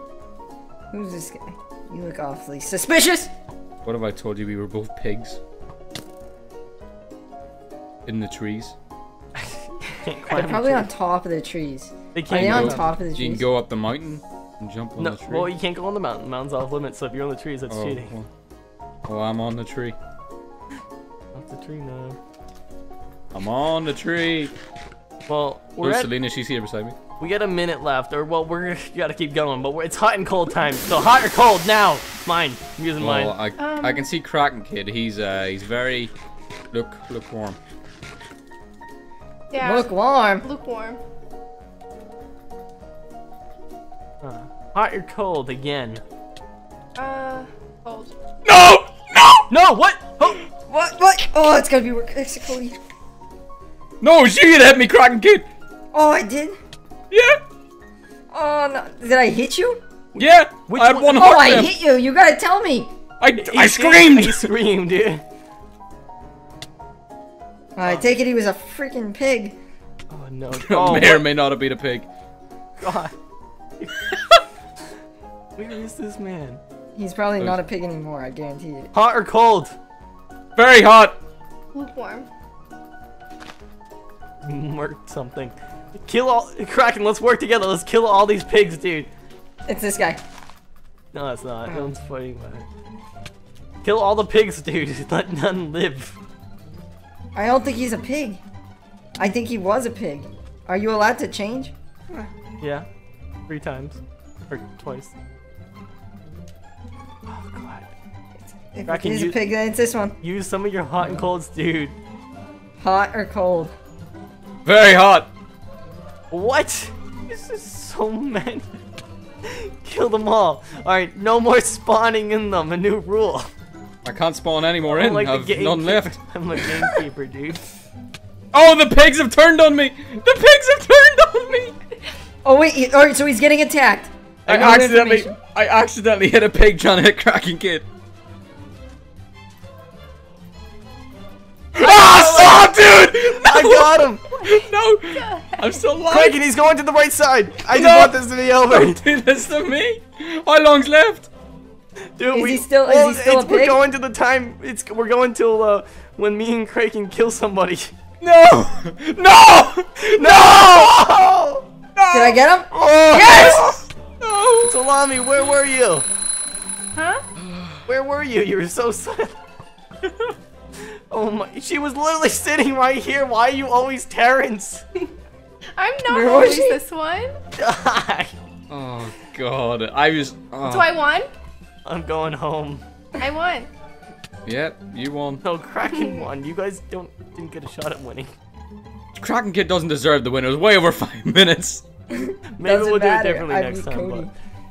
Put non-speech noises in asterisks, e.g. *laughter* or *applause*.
Who's this guy? You look awfully suspicious. What if I told you we were both pigs? In the trees? *laughs* They're probably on top of the trees. They can't they go on down. top of the You can go up the mountain and jump on No, the tree. well, you can't go on the mountain. Mountain's off limits, so if you're on the trees, that's oh, cheating. Well, well, I'm on the tree. Off the tree now. I'm on the tree. Well, we're Where's at, Selena? She's here beside me. we got a minute left, or well, we're *laughs* gotta keep going, but we're, it's hot and cold time. So hot or cold now? Mine. I'm using mine. Well, I, Um, I can see Kraken Kid. He's uh he's very look lukewarm. Yeah. Look warm. Lukewarm. Uh, hot or cold again? Uh, cold. No! No! No, what? Oh, What? What? Oh, it's gotta be work. It's Cody. No, she hit me, Kraken Kid. Oh, I did. Yeah, Oh no! Did I hit you? yeah. Which I had one- one Oh, heart I hit you. You gotta tell me. I, he- I screamed. He screamed, dude. I take it he was a freaking pig. Oh no. Oh, *laughs* may or may not have been a pig. God. *laughs* Where is this man? He's probably not a pig anymore. I guarantee it. Hot or cold? Very hot. Lukewarm. *laughs* Work something. Kill all Kraken. Let's work together. Let's kill all these pigs, dude. It's this guy. No, it's not. Oh. No one's fighting back. Kill all the pigs, dude. *laughs* Let none live. I don't think he's a pig. I think he was a pig. Are you allowed to change? Yeah, three times or twice. Oh god. If Kraken, he's a pig, then it's this one. Use some of your hot and colds, dude. Hot or cold? Very hot. What? This is so many. *laughs* Kill them all. Alright, no more spawning in them. A new rule. I can't spawn any more I'm in. like I've none left. *laughs* I'm a gamekeeper, dude. *laughs* Oh, the pigs have turned on me. The pigs have turned on me. Oh wait, he, alright, so he's getting attacked. I know the accidentally. I accidentally hit a pig trying to hit Kraken Kid. ah, stop, dude! No! I got him! *laughs* No, I'm still alive. Kraken, he's going to the right side! I just No. want this to be over! Don't do this to me. How long's left? Dude, Is we, he still- is well, he still a it's- We're going to the time, it's, we're going till, uh, when me and Kraken kill somebody. No! *laughs* *laughs* No! No! Did I get him? Oh, Yes! No! *laughs* Salami, where were you? Huh? Where were you? You were so silent. *laughs* oh my, she was literally sitting right here. Why are you always Terrence? *laughs* I'm not Where always she? this one. Die. Oh god, I was. Oh. So I won? I'm going home. I won. Yep, you won. No, Kraken won. You guys don't didn't get a shot at winning. Kraken Kid doesn't deserve the win. It was way over five minutes. *laughs* Maybe Doesn't we'll do it matter. differently I next time. Cody.